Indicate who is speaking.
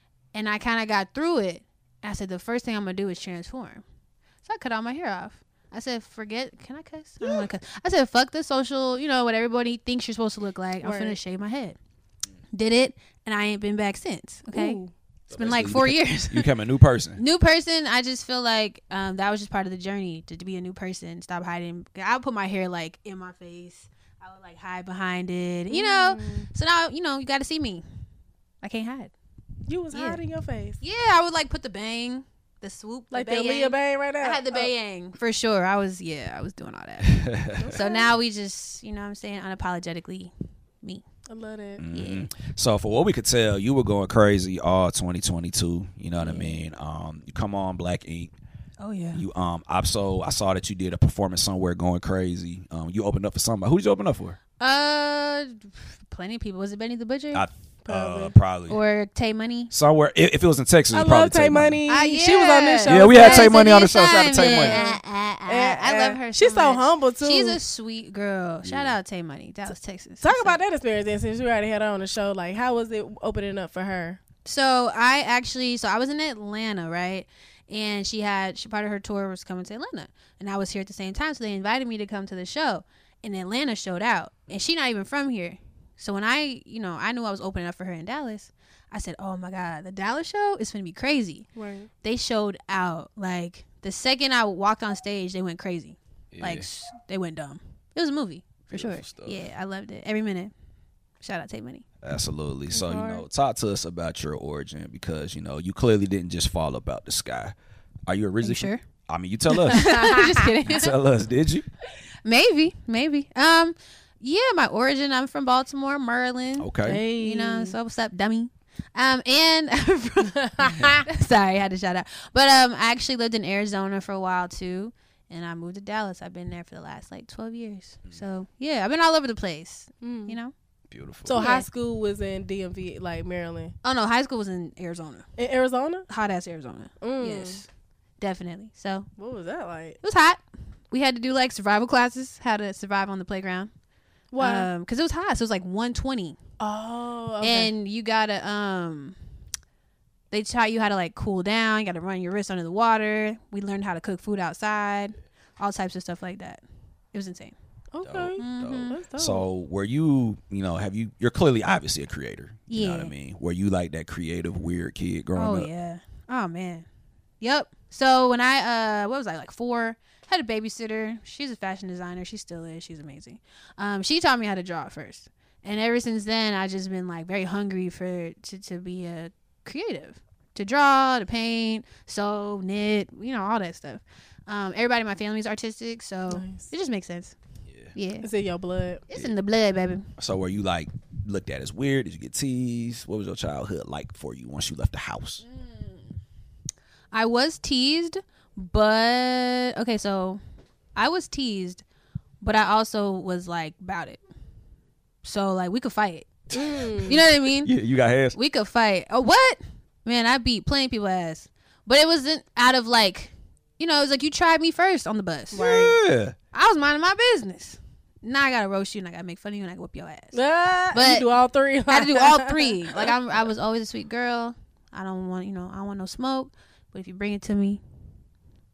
Speaker 1: and I kind of got through it. I said the first thing I'm gonna do is transform. So I cut all my hair off. I said, forget. Can I cuss? I don't want to cuss. I said, fuck the social. You know what everybody thinks you're supposed to look like. I'm
Speaker 2: Word.
Speaker 1: finna shave my head. Did it, and I ain't been back since. Okay,
Speaker 2: Ooh.
Speaker 1: it's been like
Speaker 3: basically,
Speaker 1: four
Speaker 3: you
Speaker 1: years
Speaker 3: You became a new person.
Speaker 1: new person i just feel like um, that was just part of the journey to, to be a new person stop hiding i'll put my hair like in my face i would like hide behind it you know
Speaker 2: Mm.
Speaker 1: so now you know you got to see me Mm. i can't hide
Speaker 2: You was
Speaker 1: Yeah.
Speaker 2: hiding your face
Speaker 1: yeah i would like put the bang the swoop
Speaker 2: like
Speaker 1: the
Speaker 2: that
Speaker 1: bang.
Speaker 2: Leah Bang right
Speaker 1: i
Speaker 2: now.
Speaker 1: had the
Speaker 2: Oh,
Speaker 1: bayang for sure i was yeah i was doing all that so now we just you know what i'm saying unapologetically
Speaker 2: I love that.
Speaker 3: Mhm. So for what we could tell, you were going crazy all 2022. You know what I mean? Um, you come on, Black Ink.
Speaker 1: oh yeah
Speaker 3: You um, I so I saw that you did a performance somewhere going crazy. Um, you opened up for somebody. Who did you open up for?
Speaker 1: uh plenty of people was it benny the butcher
Speaker 3: I, uh,
Speaker 2: Probably.
Speaker 3: probably
Speaker 1: or tay money
Speaker 3: somewhere. If, if it was in Texas, it
Speaker 2: I
Speaker 3: was probably
Speaker 2: love Tay Money.
Speaker 1: Ah,
Speaker 2: She was on this show.
Speaker 3: Yeah, we had
Speaker 1: Yes,
Speaker 3: Tay
Speaker 1: it
Speaker 3: Money on the
Speaker 1: is
Speaker 3: show. Shout out to Tay
Speaker 1: Simon.
Speaker 3: Money.
Speaker 1: Ah, ah, ah. I
Speaker 2: Yeah,
Speaker 1: love
Speaker 2: yeah.
Speaker 1: her. So
Speaker 2: eh. She's so
Speaker 1: much.
Speaker 2: humble too.
Speaker 1: She's a sweet girl. Shout out Tay Money, Dallas, Texas.
Speaker 2: Talk
Speaker 1: So-
Speaker 2: about that experience then, since you already had her on the show. Like, how was it opening up for her?
Speaker 1: So I actually, so I was in Atlanta, right? And she had she part of her tour was coming to Atlanta, and I was here at the same time. So they invited me to come to the show, and Atlanta showed out, and she not even from here. So when I, you know, I knew I was opening up for her in Dallas. I said, "Oh my God, the Dallas show is gonna be crazy."
Speaker 2: Right.
Speaker 1: They showed out. Like the second I walked on stage, they went crazy. Like sh- they went dumb. It was a movie for
Speaker 3: Beautiful
Speaker 1: sure.
Speaker 3: stuff.
Speaker 1: Yeah, I loved it every minute. Shout out Tate Money.
Speaker 3: Absolutely. So, you
Speaker 2: hard.
Speaker 3: know, talk to us about your origin because, you know, you clearly didn't just fall about the sky. Are you originally?
Speaker 1: sure?
Speaker 3: I mean, you tell us.
Speaker 1: Just kidding.
Speaker 3: tell us, did you?
Speaker 1: maybe, maybe. Um, yeah, my origin. I'm from Baltimore, Maryland.
Speaker 3: Okay.
Speaker 1: You know, so what's up, dummy? Um, and I'm from- sorry, I had to shout out. But um, I actually lived in Arizona for a while too, and I moved to Dallas. I've been there for the last like 12 years.
Speaker 3: Mm.
Speaker 1: So yeah, I've been all over the place.
Speaker 2: Mm.
Speaker 1: You know.
Speaker 3: Beautiful.
Speaker 2: So
Speaker 1: Yeah.
Speaker 2: high school was in DMV, like Maryland,
Speaker 1: Oh no, high school was in Arizona.
Speaker 2: in Arizona.
Speaker 1: Hot ass Arizona.
Speaker 2: Mm.
Speaker 1: Yes, definitely. So
Speaker 2: What was that like?
Speaker 1: it was hot. We had to do like survival classes, how to survive on the playground.
Speaker 2: Wow.
Speaker 1: Because it was hot. So it was like 120.
Speaker 2: oh.
Speaker 1: And you got to, um, they taught you how to like cool down. You got to run your wrist under the water. We learned how to cook food outside, all types of stuff like that. It was insane. Mm-hmm.
Speaker 2: okay.
Speaker 3: Dope, dope.
Speaker 2: That's dope.
Speaker 3: So, were you, you know, have you, you're clearly obviously a creator. You know what I
Speaker 1: Yeah.
Speaker 3: mean? Were you like that creative, weird kid growing
Speaker 1: Oh,
Speaker 3: up?
Speaker 1: yeah. Oh, man. Yep. So when I, uh, what was I, like four? Had a babysitter. She's a fashion designer. She still is. She's amazing. Um, she taught me how to draw first, and ever since then, I just been like very hungry for to to be a creative, to draw, to paint, sew, knit, you know, all that stuff. Um, everybody in my family is artistic, so
Speaker 2: Nice.
Speaker 1: it just makes sense.
Speaker 3: Yeah.
Speaker 1: Yeah,
Speaker 2: It's in your blood.
Speaker 1: it's in the blood, baby.
Speaker 3: So, were you like looked at as weird? Did you get teased? What was your childhood like for you once you left the house?
Speaker 1: I was teased, but okay, so I was teased, but I also was like about it. So like we could fight.
Speaker 2: Mm.
Speaker 1: You know what I mean?
Speaker 3: Yeah, you got hands.
Speaker 1: We could fight. Oh what? Man, I beat plenty people ass. But it wasn't out of like You know, it's like you tried me first on the bus.
Speaker 3: Yeah.
Speaker 1: I was minding my business. Now I gotta roast you and I gotta make fun of you and I gotta whoop your ass.
Speaker 2: Ah,
Speaker 1: But-
Speaker 2: you do all three.
Speaker 1: I had to do all three. Like I'm, I was always a sweet girl. I don't want, you know, I don't want no smoke. But if you bring it to me,